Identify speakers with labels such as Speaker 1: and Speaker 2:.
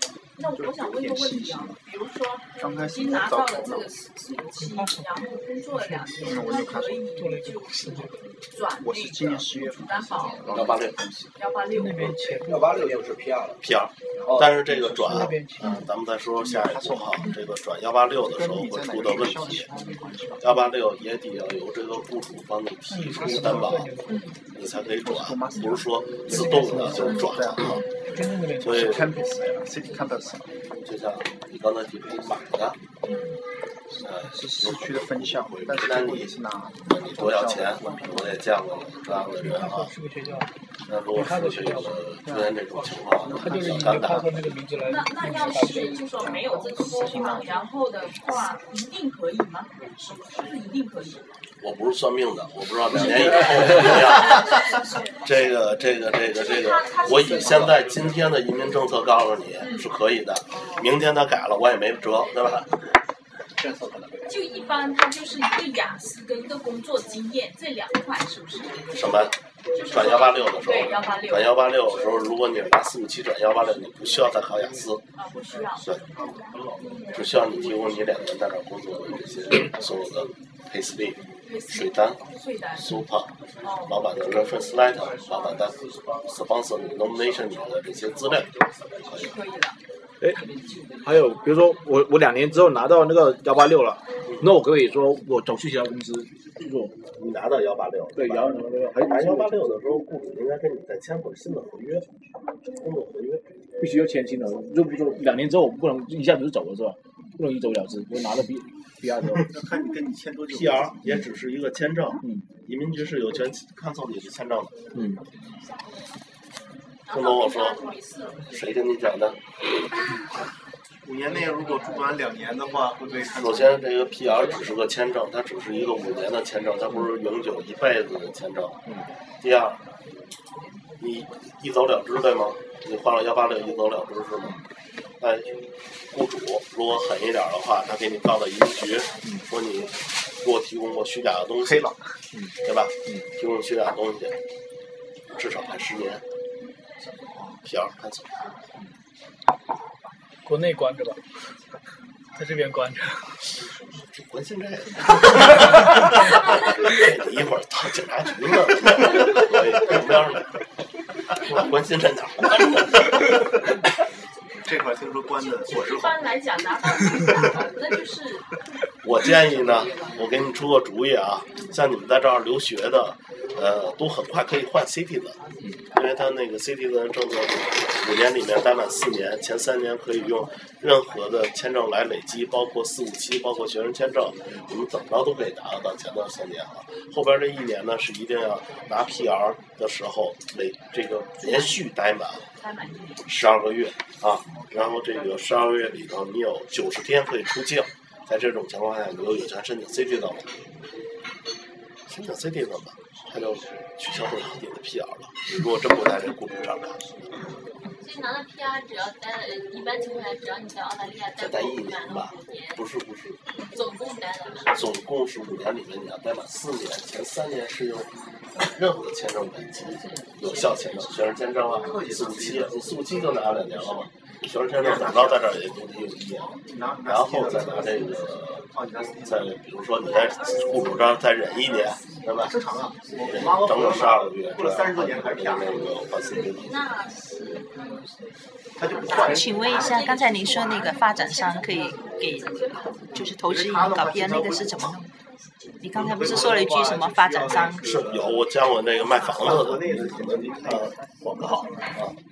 Speaker 1: 那我想问一个问题啊，比如说
Speaker 2: 刚开
Speaker 1: 已
Speaker 2: 始
Speaker 1: 经拿
Speaker 2: 我
Speaker 1: 到
Speaker 2: 找
Speaker 1: 了这个试试期，然后工作了两年，那可以就是转
Speaker 2: 我是今
Speaker 1: 那
Speaker 2: 年
Speaker 1: 个
Speaker 2: 十月份
Speaker 1: 担保
Speaker 3: 幺八六
Speaker 1: 幺八六
Speaker 4: 那边钱
Speaker 5: 幺八六就是 PR 了，
Speaker 3: 嗯 P R，
Speaker 5: 哦
Speaker 3: 但是这个转
Speaker 4: 那
Speaker 3: 啊，
Speaker 4: 边钱
Speaker 3: 嗯，咱们再说下一步哈，这个转幺八六的时候会出的问题，幺八六也得要由这个雇主帮你提出担保，你才可以转，不是说自动的就转了啊。
Speaker 4: 真正那边
Speaker 3: 所以
Speaker 2: campus，city campus，
Speaker 3: 就像你刚才提出买的，呃，
Speaker 2: 市区的分校，但是
Speaker 3: 那
Speaker 2: 如果
Speaker 3: 你
Speaker 2: 你是拿
Speaker 3: 那你多要钱？我也见过这样的人啊。
Speaker 4: 是个学校，
Speaker 3: 那如果是这个出现这种情况，
Speaker 4: 他就是以
Speaker 3: 很
Speaker 4: 他
Speaker 3: 尴
Speaker 4: 他
Speaker 3: 尬。
Speaker 4: 的那个名字来
Speaker 1: 那那要是就说没有这个情况，然后的话，一定可以吗？是不是一定可以？
Speaker 3: 我不是算命的，我不知道两年以后怎么样。 这个这个这个这个，我以现在今天的移民政策告诉你是可以的，
Speaker 1: 哦
Speaker 3: 明天他改了我也没辙，对吧？
Speaker 5: 政策可能会
Speaker 1: 就一般，它就是一个雅思跟一个工作经验这两块，是不是？
Speaker 3: 什么
Speaker 1: 就是
Speaker 3: 转幺八六的时
Speaker 1: 对幺
Speaker 3: 候，
Speaker 1: 八六
Speaker 3: 转幺八六的时候，如果你是拿四五七转幺八六，你不需要再考雅思。
Speaker 1: 啊，不需要。
Speaker 3: 对，只需要你提供你两年在这儿工作的这些所有的 pay slip、水单、
Speaker 1: 税单
Speaker 3: super、
Speaker 1: 哦，
Speaker 3: 老板的 reference letter、老板的 sponsor nomination 你的这些资料，
Speaker 1: 是可以的。
Speaker 6: 哎还有比如说我我两年之后拿到那个幺八六了，那我可不可以说我走去其他公司工作？
Speaker 3: 你拿到幺八六，
Speaker 6: 对，然
Speaker 3: 拿
Speaker 6: 后还
Speaker 3: 拿
Speaker 6: 还
Speaker 3: 幺八六的时候，雇主应该跟你再签本新的合约，工作合约。
Speaker 6: 必须要签新的，就不说两年之后我不能一下子就走了是吧？不能一走了之，我拿了 B B R 之后，
Speaker 7: 要看你跟你签多久。
Speaker 3: PR 也只是一个签证，
Speaker 6: 嗯
Speaker 3: 移民局是有权看送你的签证的。
Speaker 6: 嗯，
Speaker 3: 听懂我说谁跟你讲的？
Speaker 7: 五年内如果住满两年的话，会被看
Speaker 3: 首先，这个 PR 只是个签证，它只是一个五年的签证，它不是永久一辈子的签证。
Speaker 6: 嗯。
Speaker 3: 第二，你一走了之，对吗？你换了幺八六一走了之是吗？那雇主如果狠一点的话，他给你告到移民局，说你给我提供过虚假的东西，嗯黑了，嗯对吧？提供虚假的东西，至少判十年。PR 判死刑。
Speaker 4: 国内关着吧，在这边关着。
Speaker 3: 关现在，你 一会儿到警察局了， 我们要是我关心在哪儿关着？
Speaker 7: 这块听说关的
Speaker 1: 就一般来讲，拿到绿卡那就是
Speaker 3: 我建议呢，我给你们出个主意啊，像你们在这儿留学的，呃，都很快可以换 CT 的，因为他那个 CT 的政策，五年里面待满四年，前三年可以用任何的签证来累积，包括四五七，包括学生签证，你们怎么着都可以达得到前段三年啊。后边这一年呢，是一定要拿 PR 的时候累这个连续待满。啊
Speaker 1: 才满意。
Speaker 3: 十二个月啊，然后这个十二个月里头，你有九十天可以出境，在这种情况下，你就有权申请 CT 的了。申请 CT 的吧，他就取消不了你的 PR 了。你如果真不在这雇主上干，
Speaker 8: 所以拿了 PR 只要待了，一般情况下只要你在澳大利亚
Speaker 3: 再待
Speaker 8: 待
Speaker 3: 一
Speaker 8: 够
Speaker 3: 年
Speaker 8: 满
Speaker 3: 吧
Speaker 8: 了五年，，
Speaker 3: 不是不是，
Speaker 8: 总共待了满
Speaker 3: 总共是五年里面你要待满四年，前三年是用任何的签证累积，有效签证、学生签证啊，四五七，你四五七就拿了两年了嘛，学生签证怎么着在这儿也估计有一年，然后再拿这个，再比如说你在雇主这儿再忍一年，对吧？
Speaker 7: 正常啊，
Speaker 3: 忍整整十二个月，
Speaker 7: 过了30多年还是
Speaker 3: 那个换 C
Speaker 8: 那是
Speaker 7: 他就不
Speaker 9: 请问一下，刚才您说那个发展商可以给就是投资移民搞 PR 那个是怎么弄？你刚才不是说了一句什么发展商？
Speaker 3: 是有我见过那个卖房子的，可能你看广告啊，